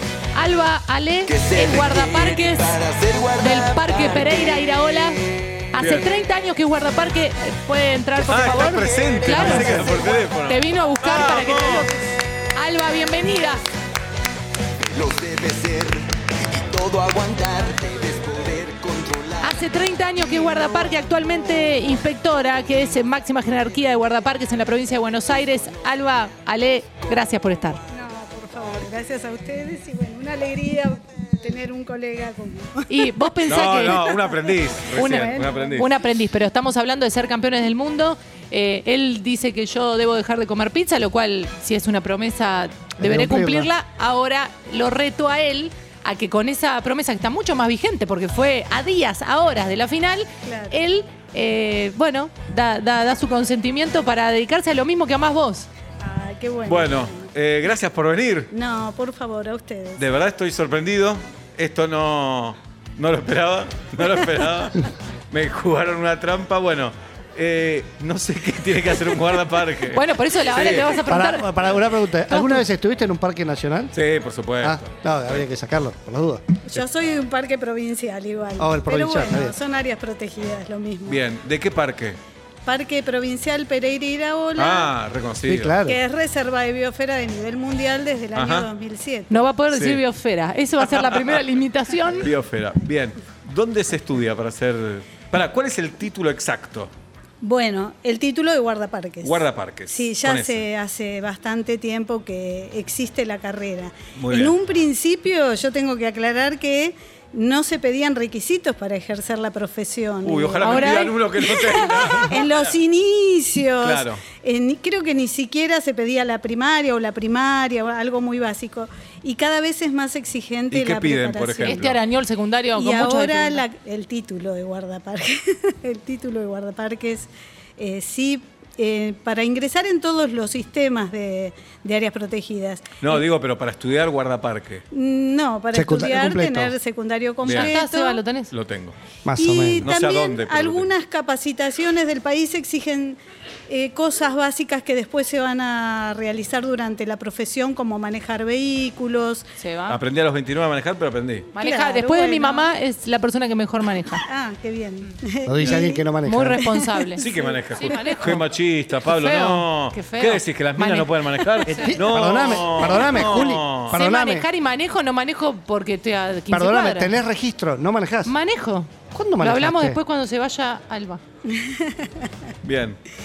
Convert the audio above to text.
Alba, Ale, el guardaparques del Parque Pereira Iraola. Hace Bien. 30 años que es guardaparque. Eh, Puede entrar, por Ah, favor. está presente. Claro. Pensé que era por teléfono. Te vino a buscar para que te ¡Vamos! lo- Alba, bienvenida. Los debe ser y todo aguantar debes poder controlar. Hace 30 años que es guardaparque, actualmente inspectora, que es en máxima jerarquía de guardaparques en la provincia de Buenos Aires. Alba, Ale, gracias por estar. No, por favor, gracias a ustedes y bueno, una alegría tener un colega como Y vos pensás No, que. no, un aprendiz. Una- recién, un aprendiz. Un aprendiz, pero estamos hablando de ser campeones del mundo. Eh, él dice que yo debo dejar de comer pizza, lo cual, si es una promesa, deberé cumplirla. cumplirla. Ahora lo reto a él a que con esa promesa, que está mucho más vigente, porque fue a días, a horas de la final, Claro. él, eh, bueno, da, da- da su consentimiento para dedicarse a lo mismo que amás vos. Ay, qué bueno. Bueno, eh, gracias por venir. No, por favor, a ustedes. De verdad estoy sorprendido. Esto no, no lo esperaba. No lo esperaba. Me jugaron una trampa. Bueno, eh, no sé qué tiene que hacer un guardaparque. Bueno, por eso la Eh, Sí. ahora te vas a preguntar. Para, para una pregunta, ¿alguna vez estuviste en un parque nacional? Sí, por supuesto. Ah, no, habría que sacarlo, por las dudas. Yo soy de un parque provincial igual. Ah, el pero provincial, está bueno, bien. son áreas protegidas, lo mismo. Bien, ¿de qué parque? Parque Provincial Pereira Iraola, Ah, reconocido. Sí, claro. que es reserva de biosfera de nivel mundial desde el Ajá. año 2007. No va a poder decir Sí. biosfera. Eso va a ser la primera limitación. Biosfera. Bien. ¿Dónde se estudia para hacer...? Para, ¿cuál es el título exacto? Bueno, el título de guardaparques. Guardaparques, Sí, ya con hace, hace bastante tiempo que existe la carrera. Muy en bien. un principio yo tengo que aclarar que no se pedían requisitos para ejercer la profesión. Uy, Eh, ojalá Ahora me hay- pidan uno que no tenga. En los inicios, Claro. eh, ni- creo que ni siquiera se pedía la primaria o la primaria, o algo muy básico. Y cada vez es más exigente ¿Y qué la piden, por preparación. Este arañol secundario Y con mucho ahora la- el título de guardaparques. el título de guardaparques, eh, sí, eh, para ingresar en todos los sistemas de, de áreas protegidas. No, digo, pero para estudiar guardaparque. No, para Secundario estudiar, completo. tener secundario completo. Ya está, Ah, Seba, lo tenés. Lo tengo. Más y o menos. No sé a también dónde, pero lo algunas capacitaciones del país exigen eh, cosas básicas que después se van a realizar durante la profesión, como manejar vehículos. Se va. Aprendí a los 29 a manejar, pero aprendí. Maneja, Claro, después de mi bueno. mamá es la persona que mejor maneja. Ah, qué bien. Mm. Lo dice alguien que no maneja. Muy responsable. Sí que maneja. Sí, manejo. Qué machista, Pablo, feo, no. qué feo. decís? ¿Que las minas Mane- no pueden manejar? Sí, No, Eh, perdóname, perdóname, no. Juli. Sé Perdóname. manejar y manejo, no manejo porque estoy a 15 Perdóname, cuadras. tenés registro, no manejás. Manejo. ¿Cuándo Lo manejaste? hablamos después cuando se vaya Alba. Bien.